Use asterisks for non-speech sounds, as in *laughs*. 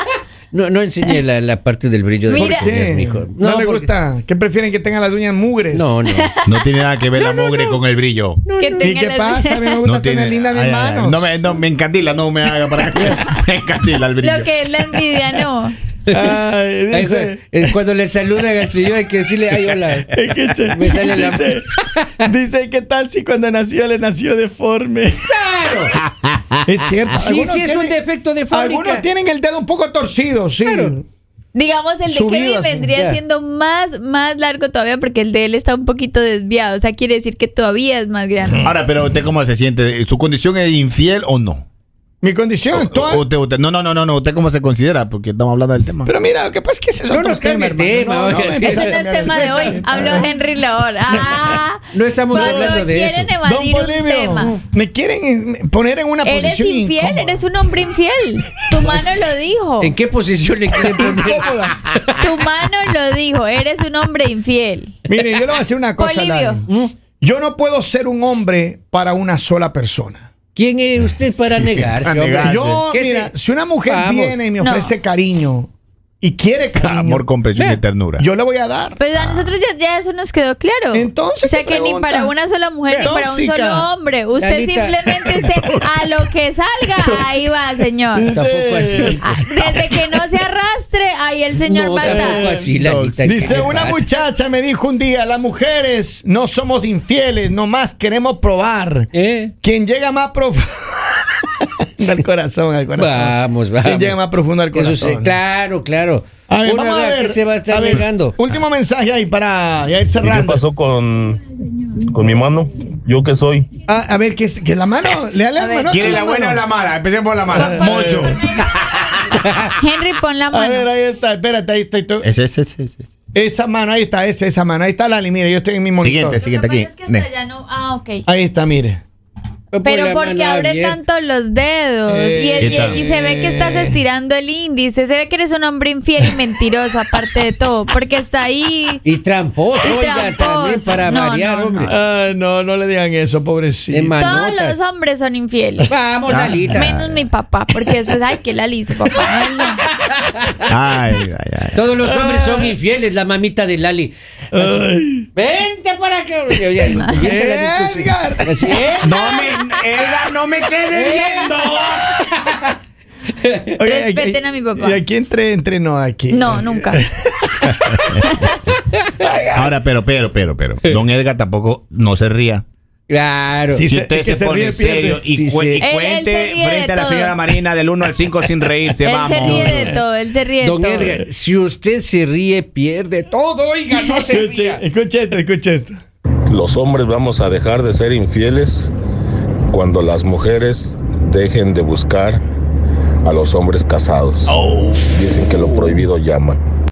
No, no enseñe la, la parte del brillo de Mira. las uñas, ¿Qué? mijo. No, le porque- gusta. ¿Qué prefieren que tengan las uñas mugres? *laughs* No, no. No tiene nada que ver la mugre con el brillo. que ¿Y tenga qué las- pasa? A mí me gusta No tener tiene- lindas mis ay, ay, ay. manos. No me, no, me encandila, no me haga para *laughs* acá. *laughs* Me encandila el brillo. Lo que es la envidia, no. *laughs* Ay, dice, Eso, eh, cuando le saludan al señor hay que decirle, ay, *laughs* hola. Escuche. Me sale la... dice, ¿qué tal si cuando nació le nació deforme? ¡Claro! *laughs* Es cierto. Sí, Algunos sí, es un tienen- defecto de Algunos fábrica. tienen el dedo un poco torcido, sí. Digamos, el de Subido Kevin así, vendría ya. siendo más, más largo todavía porque el de él está un poquito desviado. O sea, quiere decir que todavía es más grande. Ahora, pero usted cómo se siente, ¿su condición es infiel o no? Mi condición actual. Usted- usted- no, no, no, no, no, usted cómo se considera, porque estamos hablando del tema. Pero mira, lo que pasa es que ese es No otro nos cambie tema, el hermano. tema, oiga, me *laughs* sí. empieza Ese a no es el cambiar tema de hoy. Habló Henry *laughs* Laura. Ah, No estamos cuando hablando de quieren eso. Don evadir un Bolivio, tema. me quieren poner en una Eres posición infiel, incómoda. eres un hombre infiel. *laughs* Tu mano lo dijo. ¿En qué posición le *laughs* quieren *laughs* poner? Incómoda. Tu mano lo dijo. Eres un hombre infiel. Mire, yo le voy a decir una cosa, Bolivio. Lali. Yo no puedo ser un hombre para una sola persona. ¿Quién es usted para negarse? para hombre? negarse. Yo, ¿Qué mira, se- si una mujer Vamos. viene y me No. ofrece cariño y quiere cariño, Amor, comprensión y Vea, ternura. yo le voy a dar. Pues a nosotros ya, ya eso nos quedó claro. Ah. Entonces, o sea ¿qué que ni pregunta? para una sola mujer ni para un Tóxica. solo hombre. Usted Lalita. simplemente usted a lo que salga, ahí va, señor. Tampoco así. Ah, Desde que no se arrastre, ahí el señor No, va a tampoco estar. así, Lalita. ¿qué Dice le una pasa? muchacha me dijo un día, las mujeres no somos infieles, nomás queremos probar. ¿Eh? Quien llega más profundo. *laughs* Del corazón, al corazón. Vamos, vamos. ¿Quién llega más profundo al Eso corazón? sí, claro, claro. A ver, Una vamos a vez ver. que se va a estar a ver, llegando. Último mensaje ahí para ya ir ¿Y qué cerrando. pasó con, con mi mano? ¿Yo qué soy? Ah, a ver, ¿qué es? ¿Qué es la mano? Le dale A la ver. mano. ¿Quiere dale la buena o mano. la mala? Empecemos por la mala. Mocho. Henry, pon la A ver, mano. ahí está, espérate, ahí estoy. tú. Ese, ese, ese, ese. Esa mano, ahí está, esa, esa mano. Ahí está Lali, mire, yo estoy en mi monitor. Siguiente, siguiente aquí. Ne. Ah, ok. Ahí está, mire. Pon Pero la porque mano abre abierta. tanto los dedos y, Eh, y- y- y se ve que estás estirando el índice, se ve que eres un hombre infiel y mentiroso aparte de todo, porque está ahí. Y tramposo, Y oiga, también tramposo. para No, variar, no, hombre. Ay, Ah, no, no le digan eso, pobrecito. De Todos manotas. los hombres son infieles. Vamos, Ah. Dalita. Menos mi papá, porque después, ay, que la liso, papá. no, no. Ay, ay, ay. *laughs* Todos los hombres son infieles, la mamita de Lali. Ah. Pues, Ay. Vente para acá. *laughs* Ya, ya, ya, comienza la discusión. Eh, Edgar. Así es. No me, Edgar, no me quede viendo. Oye, y- Respeten y- a mi papá. Y aquí entre, entre, no, aquí. No, nunca. Ahora, pero, pero, pero, pero. Don Edgar tampoco no se ría. Claro. Sí, Si se- usted que se, se pone ríe, serio pierde. Sí, y, cue- sí. y él Él- se cuente ríe de frente a la todo. señora Marina del 1 al 5 sin reírse, él vamos. se ríe de todo, él se ríe de Don todo. Edgar, si usted se ríe, pierde todo. Oiga, no se *laughs* Escuche, ría. escuche esto, escuche esto. Los hombres vamos a dejar de ser infieles cuando las mujeres dejen de buscar a los hombres casados. Dicen que lo prohibido llama.